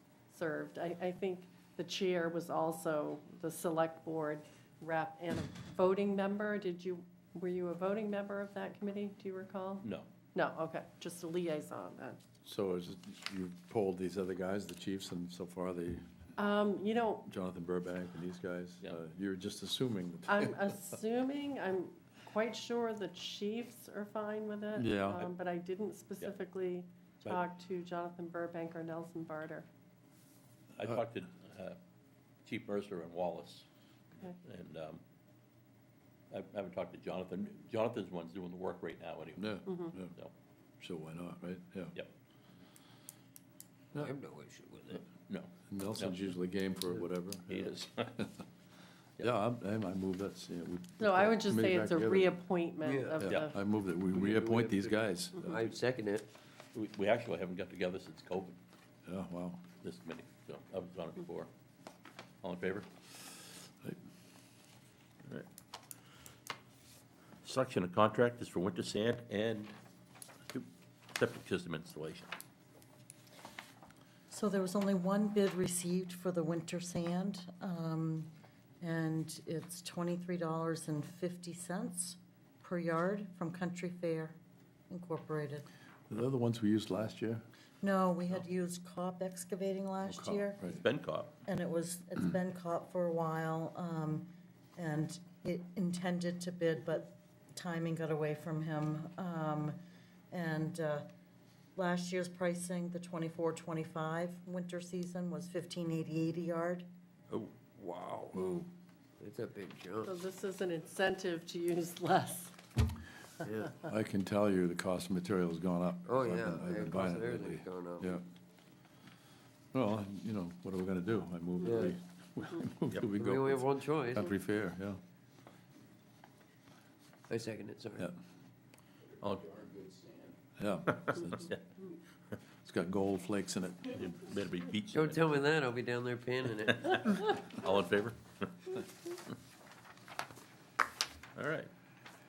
served. I, I think the chair was also the select board rep and a voting member. Did you, were you a voting member of that committee, do you recall? No. No, okay, just a liaison then. So is, it- you polled these other guys, the chiefs, and so far the Um, you know, Jonathan Burbank and these guys? Yeah. uh, You're just assuming. that- I'm assuming, I'm quite sure the chiefs are fine with it. Yeah. um, But I didn't specifically But- talk to Jonathan Burbank or Nelson Barter. I talked to uh, Chief Mercer and Wallace, Okay. and um, I I haven't talked to Jonathan. Jonathan's one's doing the work right now anyway. Yeah, yeah, So, so why not, right? Yeah. yep, I have no issue with it. no, Nelson's Yeah. usually game for whatever. he yeah. is. Yeah, I'm- I'm- I move that's, yeah. we- No, I would just committee say back it's a together. reappointment Yeah. of Yeah. the, I move that we We- we reappoint have these to- guys. I second it. We- We actually haven't got together since COVID, Yeah, wow. this committee, so I was on it before. All in favor? Right. All right. Selection of contractors for winter sand and septic system installation. So there was only one bid received for the winter sand, um, and it's twenty-three dollars and fifty cents per yard from Country Fair Incorporated. Were they the ones we used last year? No, we had used COP excavating last Cop, year, right. It's been caught. and it was, it's been COP for a while, um, and it intended to bid, but timing got away from him. Um, and, uh, last year's pricing, the twenty-four, twenty-five winter season was fifteen eighty-eight a yard. Oh, Wow. Mm. It's a big so jump. this is an incentive to use less. Yeah. I can tell you the cost of material's gone up. Oh, I've been- yeah. I've been Of buying course, it lately. everything's gone up. Yeah. Well, you know, what are we gonna do? I move that Yeah. we, I move that we We only have go one choice. country fair, yeah, I second it, sorry. yeah, all- yeah. It's- It's got gold flakes in it. it better be beach Don't sand. tell me that, I'll be down there panning it. All in favor? All right.